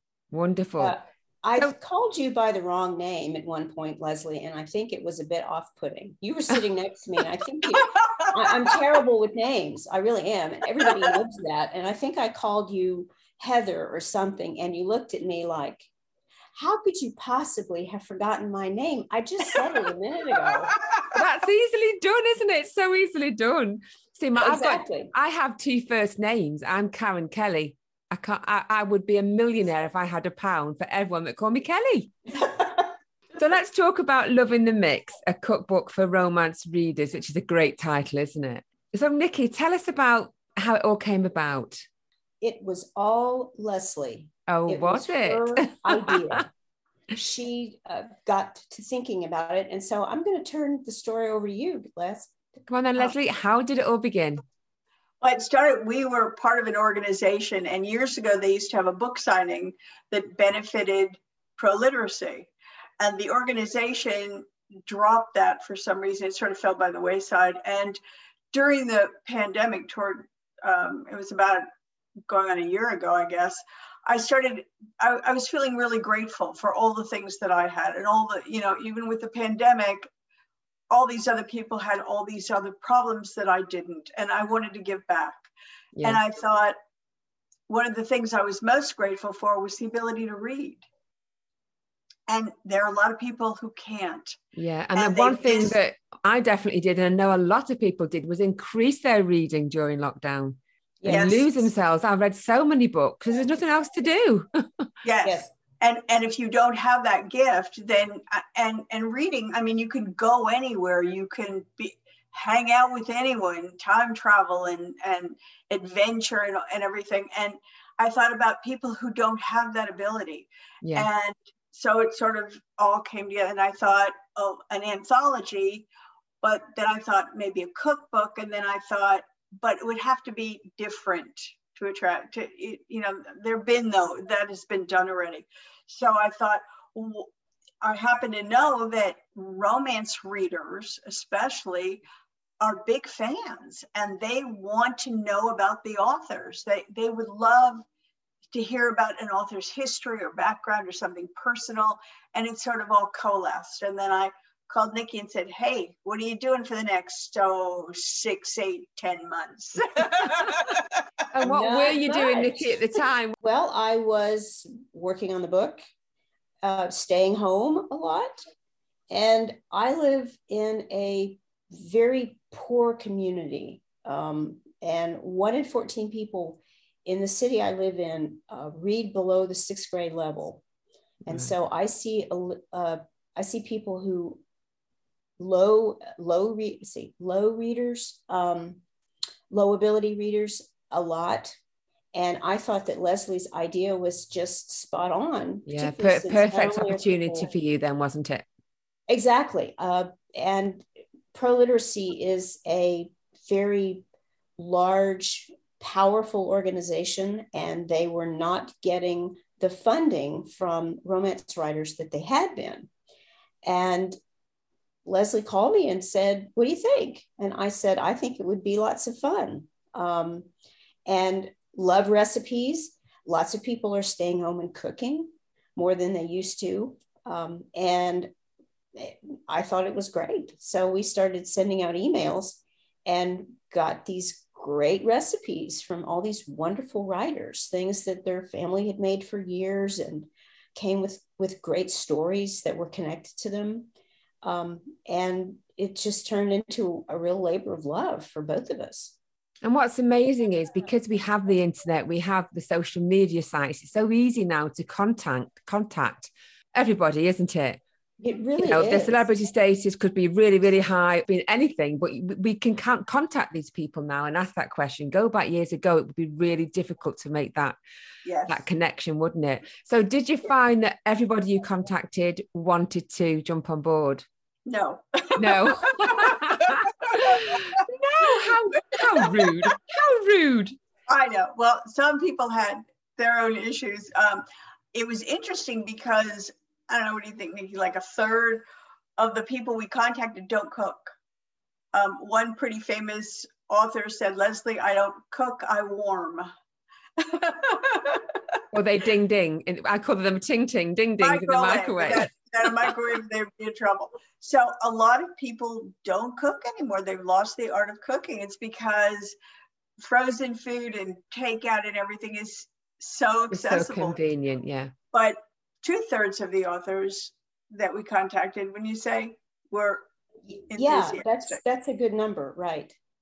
Wonderful. Uh, I so, called you by the wrong name at one point, Leslie, and I think it was a bit off-putting. You were sitting next to me, and I think you, I, am terrible with names. I really am, and everybody knows that. And I think I called you Heather or something, and you looked at me like how could you possibly have forgotten my name? I just said it a minute ago. That's easily done, isn't it? So easily done. See, my, exactly. Got, I have two first names. I'm Karen Kelly. I can't. I, I would be a millionaire if I had a pound for everyone that called me Kelly. so let's talk about Love in the Mix, a cookbook for romance readers, which is a great title, isn't it? So, Nikki, tell us about how it all came about. It was all Leslie. Oh, it was, was it? idea. she uh, got to thinking about it. And so I'm going to turn the story over to you, Les. Come on then, Leslie. How did it all begin? Well, it started, we were part of an organization, and years ago, they used to have a book signing that benefited pro literacy. And the organization dropped that for some reason. It sort of fell by the wayside. And during the pandemic, toward um, it was about going on a year ago, I guess, I started, I, I, was feeling really grateful for all the things that I had and all the, you know, even with the pandemic, all these other people had all these other problems that I didn't. And I wanted to give back. Yeah. And I thought one of the things I was most grateful for was the ability to read. And there are a lot of people who can't. Yeah. And, and the one thing that I definitely did, and I know a lot of people did, was increase their reading during lockdown yes. lose themselves. I've read so many books because there's nothing else to do. yes. yes. And, and if you don't have that gift, then uh, and and reading, I mean, you can go anywhere. You can be hang out with anyone, time travel and and adventure and, and everything. And I thought about people who don't have that ability. Yeah. And so it sort of all came together. And I thought, oh, an anthology, but then I thought maybe a cookbook, and then I thought but it would have to be different to attract to you know there have been though that has been done already. So i thought well, i happen to know that romance readers especially are big fans and they want to know about the authors. They they would love to hear about an author's history or background or something personal and it sort of all coalesced. And then i called Nikki and said, Hey, what are you doing for the next oh six, eight, ten months? and what Not were you much. doing, Nikki, at the time? Well, I was working on the book, uh, staying home a lot. And I live in a very poor community. Um, and one in 14 people in the city I live in uh, read below the sixth grade level. And right. so I see a, uh, I see people who low low read see low readers um, low ability readers a lot. And i thought that leslie's idea was just spot on yeah per- perfect opportunity for you then wasn't it? Exactly. Uh, and pro literacy is a very large powerful organization and they were not getting the funding from romance writers that they had been. And Leslie called me and said, What do you think? And I said, I think it would be lots of fun. Um, and love recipes. Lots of people are staying home and cooking more than they used to. Um, and I thought it was great. So we started sending out emails and got these great recipes from all these wonderful writers, things that their family had made for years and came with, with great stories that were connected to them Um, and it just turned into a real labor of love for both of us. And what's amazing is because we have the internet, we have the social media sites, it's so easy now to contact contact everybody, isn't it? It really you know, is. The celebrity status could be really, really high, be anything, but we can contact these people now and ask that question. Go back years ago, it would be really difficult to make that yes. that connection, wouldn't it? So, did you find that everybody you contacted wanted to jump on board? No. No. no. How how rude. How rude. I know. Well, some people had their own issues. Um, it was interesting because I don't know what do you think, Nikki? Like a third of the people we contacted don't cook. Um, one pretty famous author said, Leslie, I don't cook, I warm. or they ding ding. I call them ting ting, ding ding in the microwave. That, that a microwave, they'd be in trouble. So a lot of people don't cook anymore. They've lost the art of cooking. It's because frozen food and takeout and everything is so accessible. It's so convenient, yeah. But two thirds of the authors that we contacted, when you say were yeah, that's that's a good number, right?